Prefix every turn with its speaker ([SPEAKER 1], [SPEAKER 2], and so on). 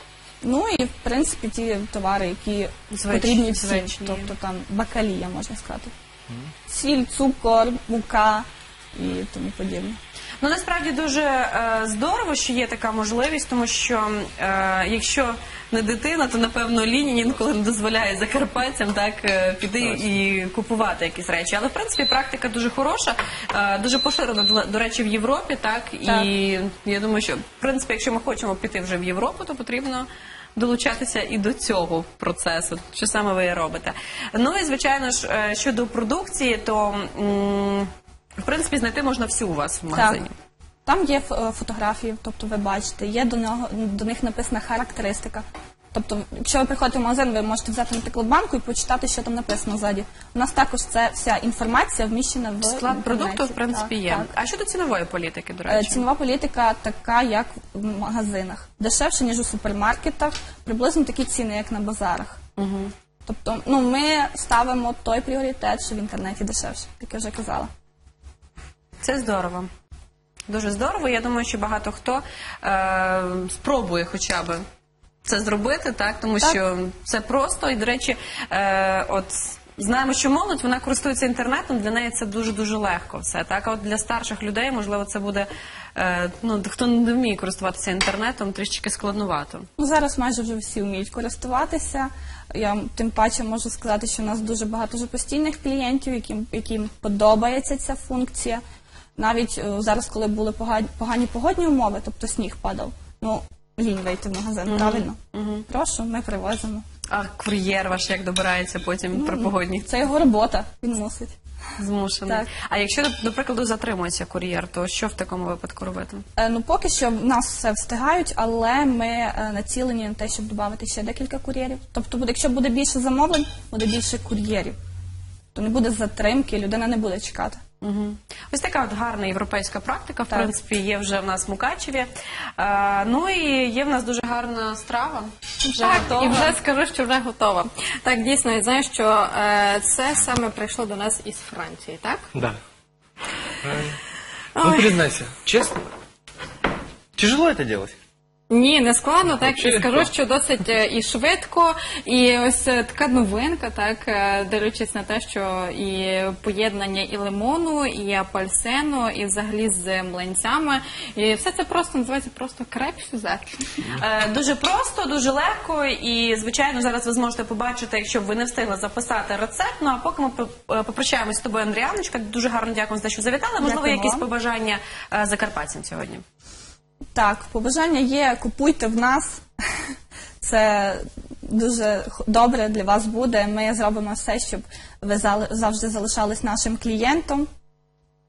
[SPEAKER 1] Ну і в принципі ті товари, які
[SPEAKER 2] Звичні,
[SPEAKER 1] потрібні всім,
[SPEAKER 2] звичні.
[SPEAKER 1] тобто там бакалія, можна сказати. Сіль, цукор, мука і тому подібне.
[SPEAKER 2] Ну насправді дуже е, здорово, що є така можливість, тому що е, якщо не дитина, то напевно лінія інколи не дозволяє закарпатцям так е, піти і купувати якісь речі. Але в принципі практика дуже хороша, е, дуже поширена до, до речі в Європі, так
[SPEAKER 1] Так.
[SPEAKER 2] і я думаю, що в принципі, якщо ми хочемо піти вже в Європу, то потрібно. Долучатися і до цього процесу, що саме ви робите. Ну і звичайно ж е, щодо продукції, то в принципі знайти можна всю у вас в магазині.
[SPEAKER 1] Так. Там є е, фотографії, тобто ви бачите, є до нього до них написана характеристика. Тобто, якщо ви приходите в магазин, ви можете взяти, наприклад, банку і почитати, що там написано ззаді. У нас також це вся інформація вміщена в
[SPEAKER 2] Склад продукту, в принципі,
[SPEAKER 1] Так,
[SPEAKER 2] є.
[SPEAKER 1] так.
[SPEAKER 2] А щодо цінової політики, до
[SPEAKER 1] Е,
[SPEAKER 2] речі?
[SPEAKER 1] Цінова політика така, як в магазинах. Дешевше, ніж у супермаркетах, приблизно такі ціни, як на базарах. Угу. Тобто, ну ми ставимо той пріоритет, що в інтернеті дешевше, як я вже казала.
[SPEAKER 2] Це здорово. Дуже здорово. Я думаю, що багато хто е, спробує хоча б це зробити, так тому
[SPEAKER 1] Так.
[SPEAKER 2] що це просто і, до речі, е, от. Знаємо, що молодь вона користується інтернетом. Для неї це дуже дуже легко. Все так. А от для старших людей, можливо, це буде е, ну хто не вміє користуватися інтернетом, трішечки складнувато.
[SPEAKER 1] Ну, зараз майже вже всі вміють користуватися. Я тим паче можу сказати, що у нас дуже багато вже постійних клієнтів, яким, яким подобається ця функція. Навіть е, зараз, коли були погані, погані погодні умови, тобто сніг падав, ну лінь вийти в магазин, правильно? Прошу, ми привозимо.
[SPEAKER 2] А кур'єр ваш як добирається потім при погодні
[SPEAKER 1] Це його робота, він мусить.
[SPEAKER 2] змушений.
[SPEAKER 1] Так.
[SPEAKER 2] А якщо до прикладу затримується кур'єр, то що в такому випадку робити?
[SPEAKER 1] Е, Ну, поки що в нас все встигають, але ми е, націлені на те, щоб додати ще декілька кур'єрів. Тобто, буде, якщо буде більше замовлень, буде більше кур'єрів. То не буде затримки, людина не буде чекати.
[SPEAKER 2] Угу. Ось така от гарна європейська практика, в
[SPEAKER 1] Так.
[SPEAKER 2] принципі, є вже в нас в Мукачеві. Е, ну і є в нас дуже гарна страва. Вже
[SPEAKER 3] Так,
[SPEAKER 2] готова.
[SPEAKER 3] і вже скажу, що вже готова. Так, дійсно, і знаєш, що е, це саме прийшло до нас із Франції, так?
[SPEAKER 4] Да. Правильно. Ну, признайся, честно, тяжело это делать?
[SPEAKER 3] Ні, не складно, так і скажу, що досить е, і швидко, і ось е, така новинка, так е, дивлячись на те, що і поєднання і лимону, і апельсину, і взагалі з млинцями, і все це просто називається просто креп сюзет.
[SPEAKER 2] Дуже просто, дуже легко, і звичайно, зараз ви зможете побачити, якщо б ви не встигли записати рецепт. Ну а поки ми по- попрощаємось з тобою, Андріаночка. Дуже гарно дякую за те, що завітали. Можливо,
[SPEAKER 1] Дякую
[SPEAKER 2] якісь побажання закарпатцям сьогодні.
[SPEAKER 1] Так, побажання є, купуйте в нас. Це дуже добре для вас буде. Ми зробимо все, щоб ви завжди залишались нашим клієнтом.